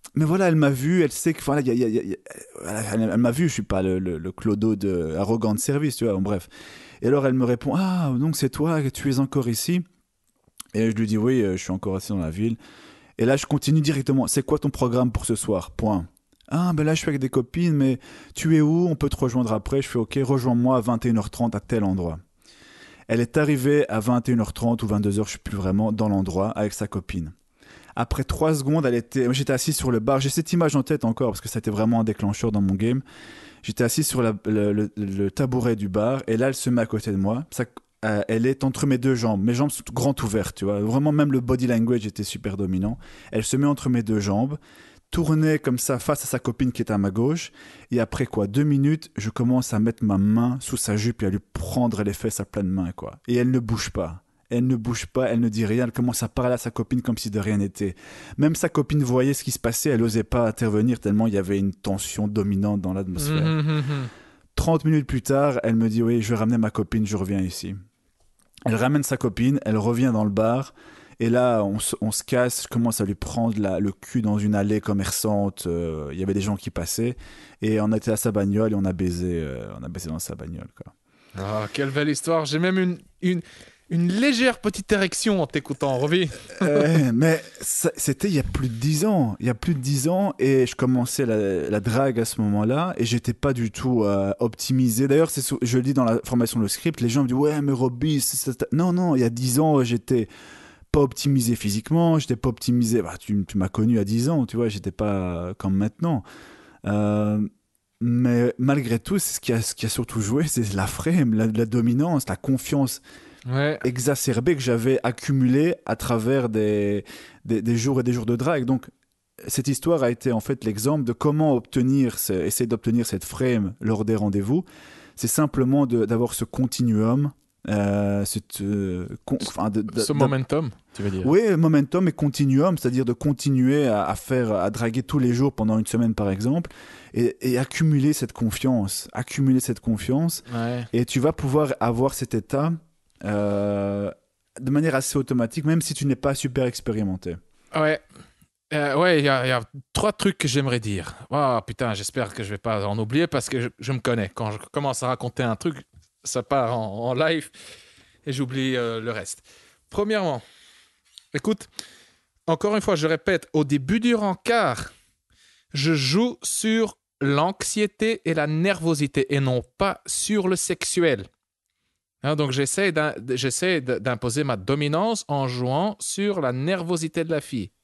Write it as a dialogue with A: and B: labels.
A: mais voilà, elle m'a vu, elle sait que, voilà, y a- y a- y a- elle, elle m'a vu, je suis pas le, le, le clodo de arrogant de service, tu vois, bon, bref. Et alors elle me répond, ah, donc c'est toi, tu es encore ici? Et je lui dis, oui, euh, je suis encore ici dans la ville. Et là, je continue directement, c'est quoi ton programme pour ce soir? Point. Ah, ben là, je suis avec des copines, mais tu es où? On peut te rejoindre après. Je fais, ok, rejoins-moi à 21h30 à tel endroit. Elle est arrivée à 21h30 ou 22h, je sais plus vraiment, dans l'endroit avec sa copine. Après trois secondes, elle était, j'étais assis sur le bar. J'ai cette image en tête encore parce que c'était vraiment un déclencheur dans mon game. J'étais assis sur le- le tabouret du bar et là, elle se met à côté de moi. Ça- euh, elle est entre mes deux jambes. Mes jambes sont grandes ouvertes, tu vois. Vraiment, même le body language était super dominant. Elle se met entre mes deux jambes, tournait comme ça face à sa copine qui est à ma gauche. Et après quoi, deux minutes, je commence à mettre ma main sous sa jupe et à lui prendre les fesses à pleine main, quoi. Et elle ne bouge pas. Elle ne bouge pas, elle ne dit rien, elle commence à parler à sa copine comme si de rien n'était. Même sa copine voyait ce qui se passait, elle n'osait pas intervenir tellement il y avait une tension dominante dans l'atmosphère.
B: Mhm, mhm.
A: 30 minutes plus tard, elle me dit Oui, je vais ramener ma copine, je reviens ici. Elle ramène sa copine, elle revient dans le bar. Et là, on se, on se casse, je commence à lui prendre la- le cul dans une allée commerçante. euh, Il y avait des gens qui passaient. Et on était à sa bagnole et on a baisé, euh, on a baisé dans sa bagnole. Quoi.
B: Ah, quelle belle histoire. J'ai même une, une, une légère petite érection en t'écoutant, Rovi.
A: Euh, mais c'était il y a plus de 10 ans. Il y a plus de 10 ans. Et je commençais la, la drague à ce moment-là. Et j'étais pas du tout euh, optimisé. D'ailleurs, je le dis dans la formation de script. Les gens me disent Ouais, mais c'est- non, non, il y a 10 ans, j'étais pas optimisé physiquement. J'étais pas optimisé. Bah, tu tu m'as connu à 10 ans, tu vois. J'étais pas comme maintenant. Euh, mais malgré tout, ce qui a, ce qui a surtout joué, c'est la frame, la, la dominance, la confiance
B: Ouais.
A: exacerbé que j'avais accumulé à travers des, des, des jours et des jours de drague. Donc, cette histoire a été en fait l'exemple de comment obtenir, ce- essayer d'obtenir cette frame lors des rendez-vous. C'est simplement d'avoir ce continuum, euh, cette, euh, de- de-
B: Ce momentum, tu veux dire.
A: oui, momentum et continuum, c'est-à-dire de continuer à, à faire, à draguer tous les jours pendant une semaine par exemple, et, et accumuler cette confiance, accumuler cette confiance,
B: Ouais.
A: et tu vas pouvoir avoir cet état euh, de manière assez automatique, même si tu n'es pas super expérimenté.
B: Ouais. Euh, ouais, il y, a il y a trois trucs que j'aimerais dire. Oh putain, j'espère que je vais pas en oublier parce que je, je me connais. Quand je commence à raconter un truc, ça part en, en live et j'oublie euh, le reste. Premièrement, écoute, encore une fois, je répète, au début du rencard, je joue sur l'anxiété et la nervosité et non pas sur le sexuel. Hein, donc j'essaie d'imposer ma dominance en jouant sur la nervosité de la fille.